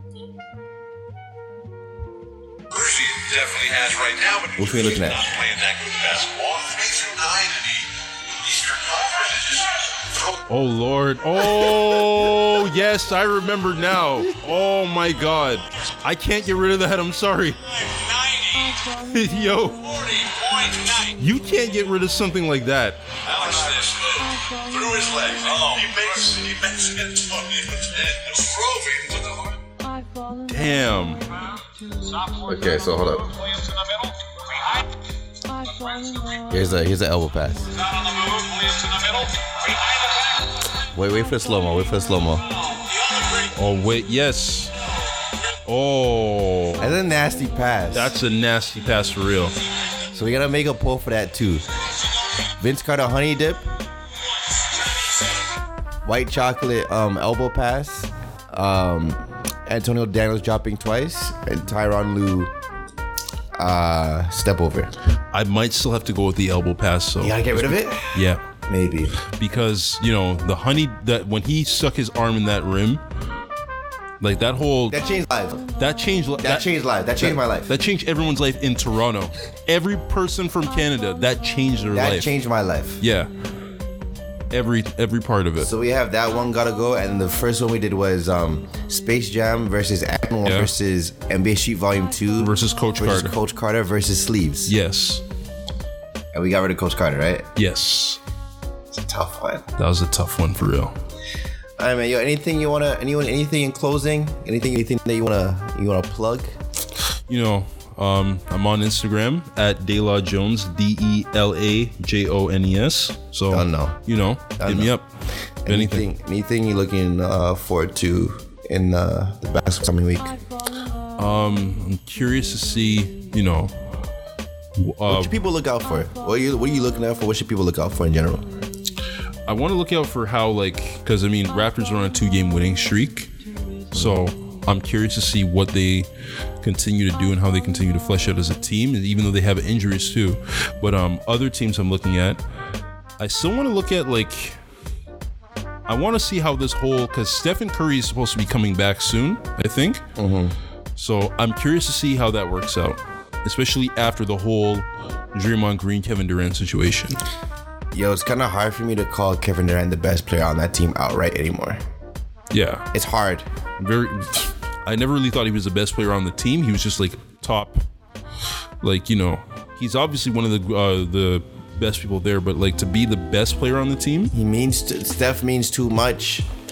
Brucey definitely has right now, but What we looking at? he's not playing that good basketball. Three through nine in the Eastern Conference is just throw Oh lord. Oh yes, I remember now. Oh my god. I can't get rid of that. I'm sorry. 90, Yo, 40.9. you can't get rid of something like that. How much this move? Through his legs. Oh, he makes he makes Antonio Daniels roving with the heart. Damn. Okay, so hold up. Williams in the middle. Behind. Here's a here's an elbow pass. Not on the move. Williams in the middle. Behind the back. Wait, wait for the slow mo. Wait for the slow mo. The other great Oh wait, yes. Oh, That's a nasty pass. that's a nasty pass for real. so we gotta make a pull for that too. Vince Carter honey dip, white chocolate um elbow pass, um Antonio Daniels dropping twice, and Tyron Lue uh, step over. I might still have to go with the elbow pass. So You gotta get rid of it? yeah, Maybe. because you know the honey that when he stuck his arm in that rim, like that whole That changed lives. that changed li- That changed lives. That changed my life. That changed everyone's life in Toronto. Every person from Canada that changed their That life. changed my life. yeah, every every part of it. So we have that one gotta go, and the first one we did was um, Space Jam versus Animal Yeah. versus NBA Street Volume Two Versus Coach versus Carter. Coach Carter versus Sleeves. yes, And we got rid of Coach Carter, right? yes, It's a tough one. that was a tough one for real. All right, man. Yo, anything you wanna, anyone, anything in closing? Anything, anything that you wanna, you wanna plug? you know, um, I'm on Instagram at Dayla Jones, D E L A J O N E S. So, Don't know. you know, hit me know. up. If anything. anything, anything you're looking uh, forward to in uh, the basketball coming week? I'm curious to see, you know, w- uh, What should people look out for? What are you, what are you looking out for? What should people look out for in general? I want to look out for how, like, because I mean, Raptors are on a two game winning streak. So, I'm curious to see what they continue to do and how they continue to flesh out as a team, and even though they have injuries too. But um, other teams I'm looking at, I still want to look at like I want to see how this whole because Stephen Curry is supposed to be coming back soon, I think. So I'm curious to see how that works out, especially after the whole Draymond Green Kevin Durant situation. Yo, it's kind of hard for me to call Kevin Durant the best player on that team outright anymore. Yeah, It's hard. very. I never really thought he was the best player on the team. He was just like top, like you know, he's obviously one of the uh, the best people there. But like to be the best player on the team, He means to, Steph means too much.